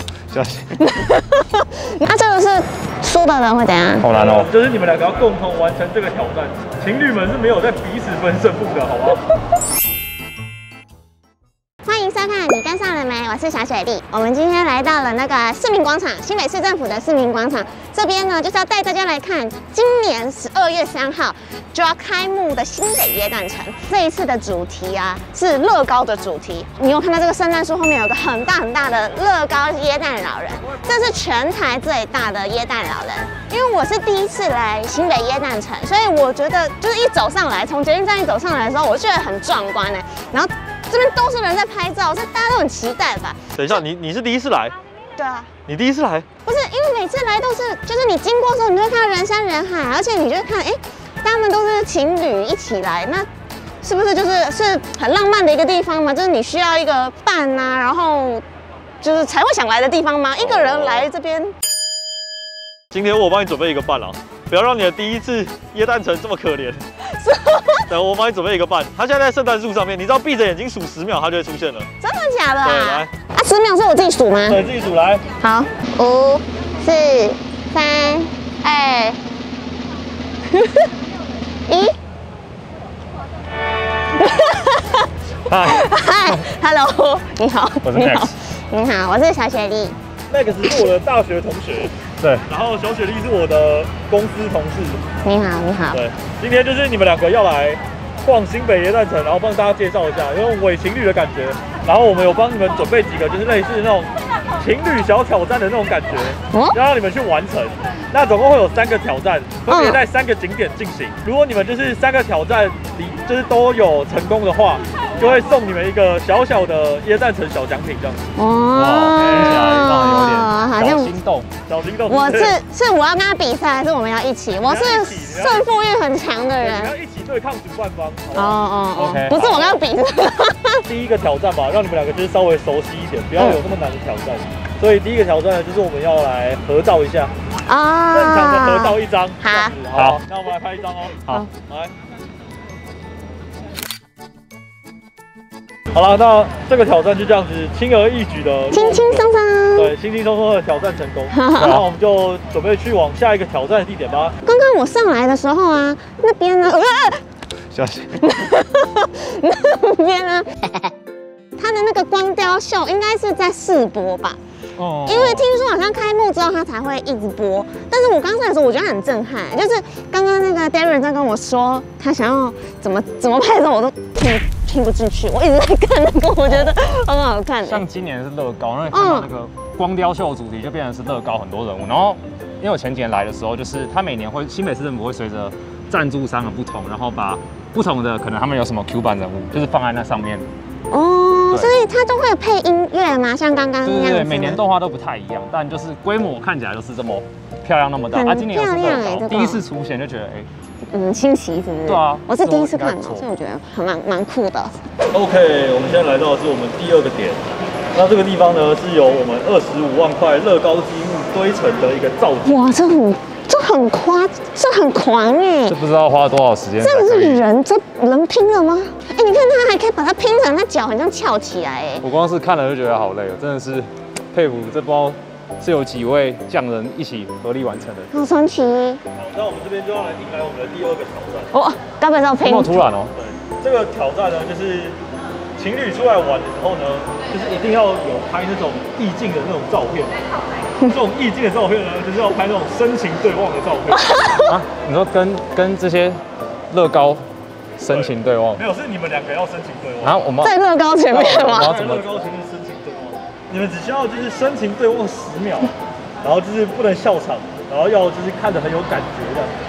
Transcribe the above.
小心，那这个是输的人会怎样？好难哦。就是你们两个要共同完成这个挑战，情侣们是没有在彼此分胜负的，好不好？欢迎收看《你跟上了没》，我是小雪莉。我们今天来到了那个市民广场，新北市政府的市民广场。这边呢，就是要带大家来看今年十二月三号就要开幕的新北耶诞城。这一次的主题啊是乐高的主题。你有看到这个圣诞树后面有个很大很大的乐高耶诞老人，这是全台最大的耶诞老人。因为我是第一次来新北耶诞城，所以我觉得就是一走上来，从捷运站一走上来的时候，我就觉得很壮观哎。然后这边都是人在拍照，所以大家都很期待吧？等一下，你你是第一次来，对啊，你第一次来，不是因为每次来都是，就是你经过的时候，你就会看到人山人海，而且你就会看，哎、他们都是情侣一起来，那是不是就是是很浪漫的一个地方嘛？就是你需要一个伴啊、然后就是才会想来的地方吗？一个人来这边，今天我帮你准备一个伴郎，不要让你的第一次耶诞城这么可怜。对，我帮你准备一个伴，他现在在圣诞树上面，你知道闭着眼睛数十秒，他就会出现了。真的假的？来，啊，十秒是我自己数吗？对自己数来。好，五、四、三、二、一。嗨，嗨，Hello，你好，我是你好 Max，你好，我是小雪莉。Max 是我的大学同学，对，然后小雪莉是我的公司同事。你好，你好。对，今天就是你们两个要来逛新北耶诞城，然后帮大家介绍一下，有种伪情侣的感觉。然后我们有帮你们准备几个，就是类似那种情侣小挑战的那种感觉，哦要让你们去完成。那总共会有三个挑战，分别在三个景点进行。如果你们就是三个挑战里就是都有成功的话，就会送你们一个小小的椰蛋城小奖品，这样子。哇，听起来让人有好点小像心动。小心动。我是是我要跟他比赛，还是我们要一起？我是胜负欲很强的对人你。要一起对抗主办方。哦好哦哦 OK，不是我跟他比，第一个挑战吧，让你们两个就是稍微熟悉一点，不要有那么难的挑战。所以第一个挑战呢，就是我们要来合照一下，啊正常的合照一张。好好，那我们来拍一张哦。好，来。好了，那这个挑战就这样子轻而易举的，轻轻松松。对，轻轻松松的挑战成功。然后我们就准备去往下一个挑战的地点吧。刚刚我上来的时候啊，那边呢，呃小心，那边呢，他的那个光雕秀应该是在试播吧？哦因为听说好像开幕之后它才会一直播，但是我刚上来的时候我觉得很震撼，就是刚刚那个 Darren 在跟我说他想要怎么怎么拍的时候，我都听听不进去，我一直在看那个，我觉得很好看。像今年是乐高，然后你看到那个光雕秀主题就变成是乐高很多人物，然后因为我前几年来的时候，就是他每年会新北市政府会随着赞助商的不同，然后把不同的可能他们有什么 Q 版人物，就是放在那上面。哦，所以它都会配音乐吗？像刚刚那样？对每年动画都不太一样，但就是规模看起来就是这么漂亮那么大。很啊，今年第一次出现就觉得哎，嗯新奇是不是？对啊我是第一次看所以我觉得很蛮蛮酷的。OK，我们现在来到的是我们第二个点。那这个地方呢，是由我们二十五万块乐高积木堆成的一个造景。哇，这很这很夸，这很狂哎这！不知道花了多少时间才这个可以。是人，这人拼的吗？哎、你看他还可以把它拼成，他脚好像翘起来哎。我光是看了就觉得好累哦，真的是佩服这不知道是有几位匠人一起合力完成的。好神奇！好，那我们这边就要来迎来我们的第二个挑战。哦，该不会是要拼这么？突然哦，对，这个挑战呢，就是情侣出来玩的时候呢，就是一定要有拍那种意境的那种照片。这种意境的照片呢，就是要拍那种深情对望的照片。啊，你说跟跟这些乐高深情对望，没有，是你们两个要深情对望。然后我们在乐高前面吗？然后怎么乐高前面深情对望？你们只需要就是深情对望十秒，然后就是不能笑场，然后要就是看着很有感觉这样。